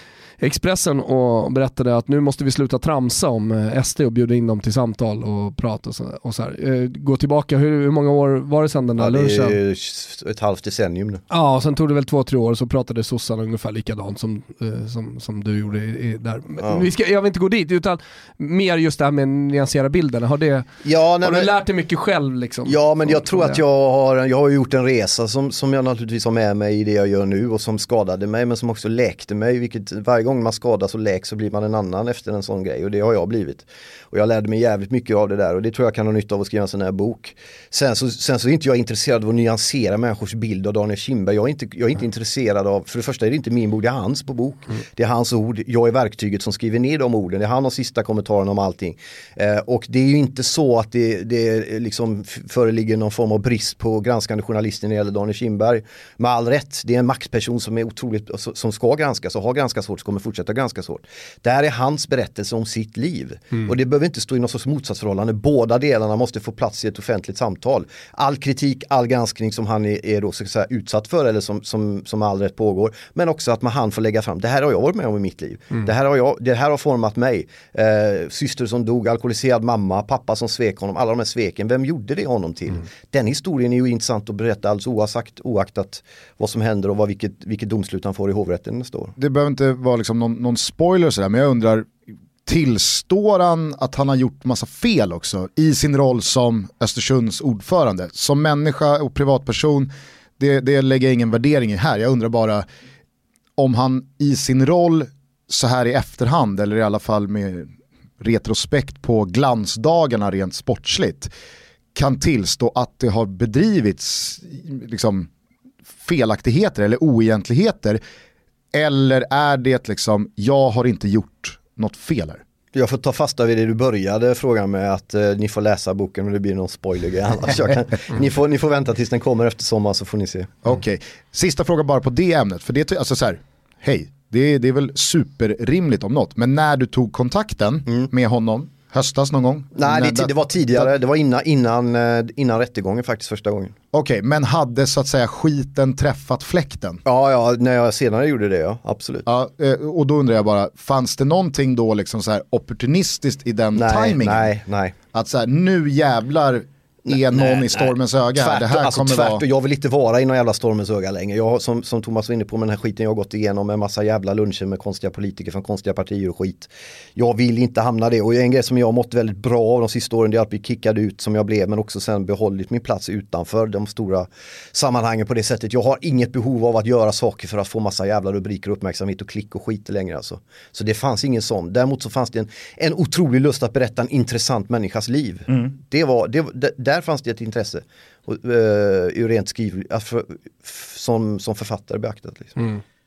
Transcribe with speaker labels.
Speaker 1: Expressen och berättade att nu måste vi sluta tramsa om eh, SD och bjuda in dem till samtal och prata och så, och så här. Eh, gå tillbaka, hur, hur, många år var det sedan den där ja, lunchen? Det
Speaker 2: är ett halvt decennium nu.
Speaker 1: Ja, och sen tog det väl två, tre år så pratade sossarna ungefär likadant som, eh, som, som du gjorde i, där. Ja. Vi ska, jag vill inte gå dit, utan mer just det här med att nyansera bilden. Har, det, ja, nej, har du lärt dig mycket själv? Liksom,
Speaker 2: ja, men jag tror att jag har, jag har gjort en resa som, som jag naturligtvis har med mig i det jag gör nu och som skadade mig men som också läkte mig, vilket varje gång man skadas och läks så blir man en annan efter en sån grej och det har jag blivit. Och jag lärde mig jävligt mycket av det där och det tror jag kan ha nytta av att skriva en sån här bok. Sen så, sen så är inte jag intresserad av att nyansera människors bild av Daniel Kindberg. Jag är inte, jag är inte intresserad av, för det första är det inte min bok, det är hans på bok. Mm. Det är hans ord, jag är verktyget som skriver ner de orden. Det är han och sista kommentaren om allting. Eh, och det är ju inte så att det, det liksom föreligger någon form av brist på granskande journalister när det gäller Daniel Kindberg. Med all rätt, det är en maktperson som är otroligt, som ska granskas och har granskats hårt, kommer fortsätta ganska hårt. Det här är hans berättelse om sitt liv. Mm. Och det behöver inte stå i något sorts motsatsförhållande. Båda delarna måste få plats i ett offentligt samtal. All kritik, all granskning som han är, är då, så säga, utsatt för eller som, som, som all rätt pågår. Men också att man han får lägga fram, det här har jag varit med om i mitt liv. Mm. Det, här har jag, det här har format mig. Eh, syster som dog, alkoholiserad mamma, pappa som svek honom, alla de här sveken. Vem gjorde det honom till? Mm. Den historien är ju intressant att berätta alldeles oavsagt, oaktat vad som händer och vad, vilket, vilket domslut han får i hovrätten nästa år.
Speaker 3: Det behöver inte vara liksom Liksom någon, någon spoiler sådär, men jag undrar, tillstår han att han har gjort massa fel också i sin roll som Östersunds ordförande? Som människa och privatperson, det, det lägger jag ingen värdering i här. Jag undrar bara om han i sin roll så här i efterhand, eller i alla fall med retrospekt på glansdagarna rent sportsligt, kan tillstå att det har bedrivits liksom, felaktigheter eller oegentligheter. Eller är det liksom, jag har inte gjort något fel här?
Speaker 2: Jag får ta fasta vid det du började frågan med att eh, ni får läsa boken och det blir någon spoiler annars. Kan, ni, får, ni får vänta tills den kommer efter sommar så får ni se.
Speaker 3: Okej, okay. sista frågan bara på det ämnet. För det, alltså så här, hej, det, det är väl superrimligt om något. Men när du tog kontakten mm. med honom, höstas någon gång?
Speaker 2: Nej, det, det, var tidigare, det var innan, innan, eh, innan rättegången faktiskt första gången.
Speaker 3: Okej, okay, men hade så att säga skiten träffat fläkten?
Speaker 2: Ja, ja, när jag senare gjorde det ja, absolut.
Speaker 3: Ja, eh, och då undrar jag bara, fanns det någonting då liksom så här opportunistiskt i den nej, tajmingen?
Speaker 2: Nej, nej.
Speaker 3: Att så här, nu jävlar är någon nej, i stormens nej. öga
Speaker 2: tvärt,
Speaker 3: Det här
Speaker 2: alltså,
Speaker 3: kommer
Speaker 2: tvärt, vara... Jag vill inte vara i någon jävla stormens öga längre. Jag, som, som Thomas var inne på med den här skiten jag har gått igenom en massa jävla luncher med konstiga politiker från konstiga partier och skit. Jag vill inte hamna det och en grej som jag har mått väldigt bra av de sista åren det är att bli kickad ut som jag blev men också sen behållit min plats utanför de stora sammanhangen på det sättet. Jag har inget behov av att göra saker för att få massa jävla rubriker och uppmärksamhet och klick och skit längre alltså. Så det fanns ingen sån. Däremot så fanns det en, en otrolig lust att berätta en intressant människas liv. Mm. Det var, det, där fanns det ett intresse. Och, uh, rent skriv, alltså, som, som författare beaktat. Liksom. Mm.